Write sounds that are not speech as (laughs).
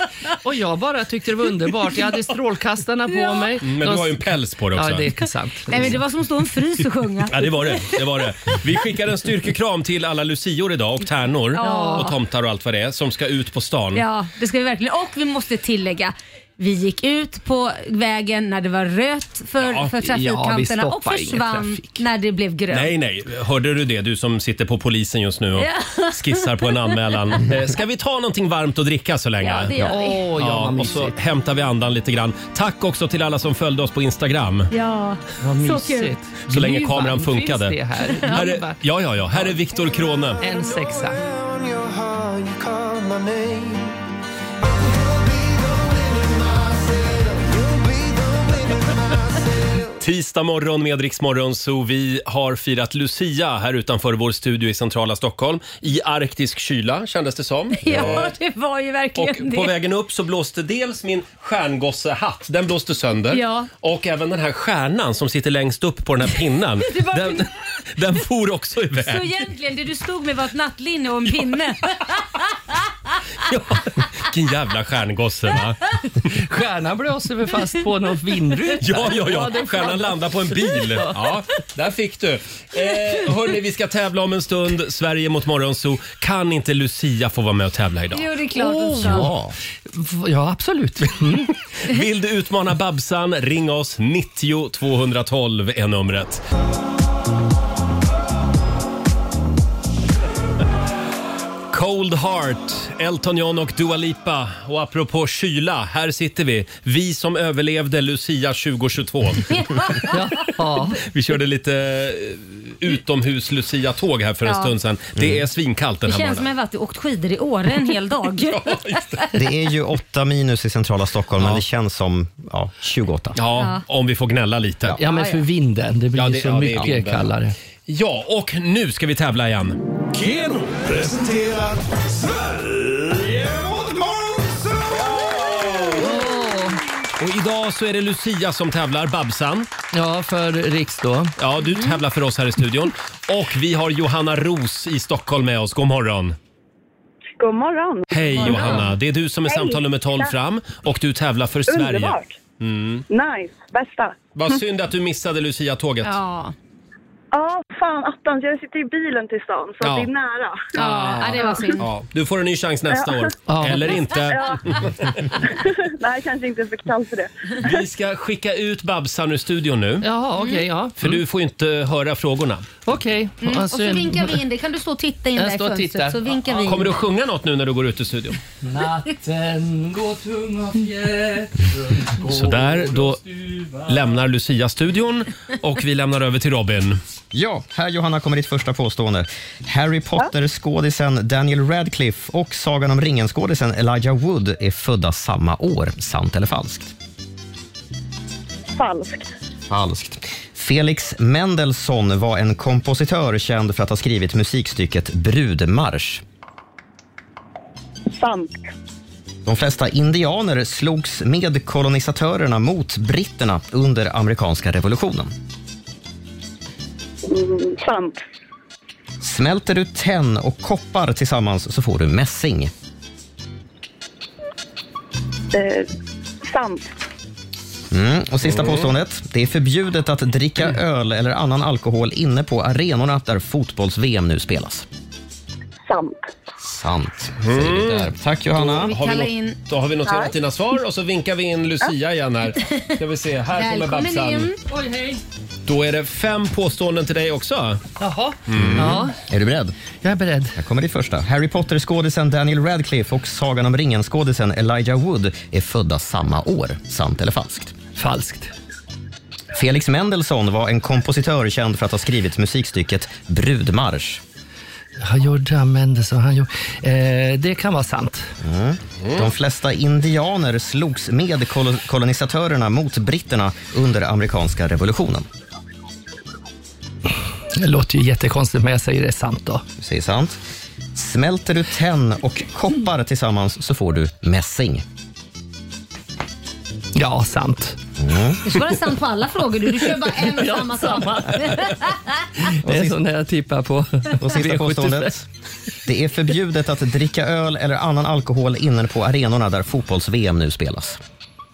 Och jag bara tyckte det var underbart. Jag hade strålkastarna på mig. Men du har ju en päls på dig också. Ja, det är sant. Nej, men det var som att stå i en frys och sjunga. Ja, det var det. det, var det. Vi skickar en styrkekram till alla lucior idag och tärnor Ja. och tomtar och allt vad det är som ska ut på stan. Ja, det ska vi verkligen. Och vi måste tillägga, vi gick ut på vägen när det var rött för, Ja, för ja, vi trafikkanterna stoppar och ingen försvann när det blev grönt. Nej, nej. Hörde du det? Du som sitter på polisen just nu och Ja. (laughs) skissar på (laughs) en anmälan. Eh, Ska vi ta någonting varmt att dricka så länge? Ja, det gör vi. Åh, ja, vad och så hämtar vi andan lite grann. Tack också till alla som följde oss på Instagram. Ja, Vad så kul. mysigt. Så länge Gud, vad kameran finns funkade. det här? är, ja, ja, ja. Här är Viktor Krone. En sexa. Tisdag morgon med Rix Morgon, så vi har firat Lucia här utanför vår studio i centrala Stockholm. I arktisk kyla kändes det som. (laughs) Ja, det var ju verkligen Och det. på vägen upp så blåste dels min stjärngossehatt, den blåste sönder. Ja. Och även den här stjärnan som sitter längst upp på den här pinnen, (laughs) Det var- den, (laughs) den for också iväg. (laughs) Så egentligen det du stod med var ett nattlinne och en pinne. Vilken jävla stjärngosse va? Stjärnan blåser väl fast på någon vindruta? Ja, ja, ja. den Stjärnan fan- landar på en bil. Ja, där fick du. Eh, hörni, vi ska tävla om en stund. Sverige mot Morgonzoo. Kan inte Lucia få vara med och tävla idag? Jo, det är klart Åh, oh, ja. ja, absolut. Mm. Vill du utmana Babsan, ring oss. 90 212 är numret. Cold Heart, Elton John och Dua Lipa. Och apropå kyla, här sitter vi. Vi som överlevde Lucia 2022. Ja. Vi körde lite eh, utomhus Lucia-tåg här för en Ja. Mm. stund sedan. Det är svinkallt den Det här känns som morgonen. att jag varit och åkt skidor i Åre en (laughs) hel dag. Det är ju 8 minus i centrala Stockholm, men det känns som ja, 28. Ja, om vi får gnälla lite. Ah, Ja, men för vinden. Det blir Ja, ju det- så ja, det är mycket vinden. kallare. Ja, och nu ska vi tävla igen. Keno presenterar Sverige mot Morgonzoo! Och idag så är det Lucia som tävlar, Babsan. Ja, för Riks då. Ja, du tävlar för oss här i studion. Och vi har Johanna Ros i Stockholm med oss. God morgon. God morgon. Hej God morgon. Johanna, det är du som är Hej. samtal nummer 12 fram och du tävlar för Sverige. Underbart. Mm. Nice. Bästa. Vad synd att du missade Lucia-tåget. Ja. Ja, fan attans. Jag sitter i bilen till stan så Ja. det är nära. Ja, du får en ny chans nästa Ja. år. Ja. Eller inte. Ja. Nej, kanske inte är för kall för det. Vi ska skicka ut Babsan ur studion nu. Ja, okej, ja. För Mm. du får inte höra frågorna. Okej. Mm. Och så vinkar vi in det. Kan du stå och titta in Alltså, Jag där i står och tittar. fönstret? Så vinkar vi in. Kommer du att sjunga något nu när du går ut ur studion? Natten går tung och fjädrung Sådär, då lämnar Lucia studion och vi lämnar över till Robin. Ja, här Johanna kommer ditt första påstående. Harry Potter-skådisen Daniel Radcliffe och Sagan om ringen-skådisen Elijah Wood är födda samma år. Sant eller falskt? Falskt. Falskt. Felix Mendelssohn var en kompositör känd för att ha skrivit musikstycket Brudmarsch. Sant. De flesta indianer slogs med kolonisatörerna mot britterna under amerikanska revolutionen. Mm, sant. Smälter du tenn och koppar tillsammans så får du mässing. Eh, sant. Mm. Och sista Mm. påståendet. Det är förbjudet att dricka öl eller annan alkohol inne på arenorna där fotbolls-VM nu spelas. Sant. Sant, säger vi Mm. där. Tack Johanna. Då har, vi in- not- då har vi noterat dina svar och så vinkar vi in Lucia igen (laughs) här. Ska vi se, här kommer Babsan. Oj, hej. Då är det fem påståenden till dig också. Jaha. Ja. Är du beredd? Jag är beredd. Här kommer ditt första. Harry Potter-skådisen Daniel Radcliffe och Sagan om ringen-skådisen Elijah Wood är födda samma år. Sant eller falskt? Falskt. Felix Mendelssohn var en kompositör känd för att ha skrivit musikstycket Brudmarsch. Han gjorde använde så han gjorde. Eh, det kan vara sant. Mm. De flesta indianer slogs med kol- kolonisatörerna mot britterna under amerikanska revolutionen. Det låter ju jättekonstigt men jag säger det är sant då. Du säger sant. Smälter du tenn och koppar tillsammans så får du mässing. Ja, sant. Mm. Du ska vara sant på alla frågor du. Du kör bara en och Ja, samma sak. Det är som när jag tippar på Och sista V75. påståendet. Det är förbjudet att dricka öl eller annan alkohol inne på arenorna där fotbolls-VM nu spelas.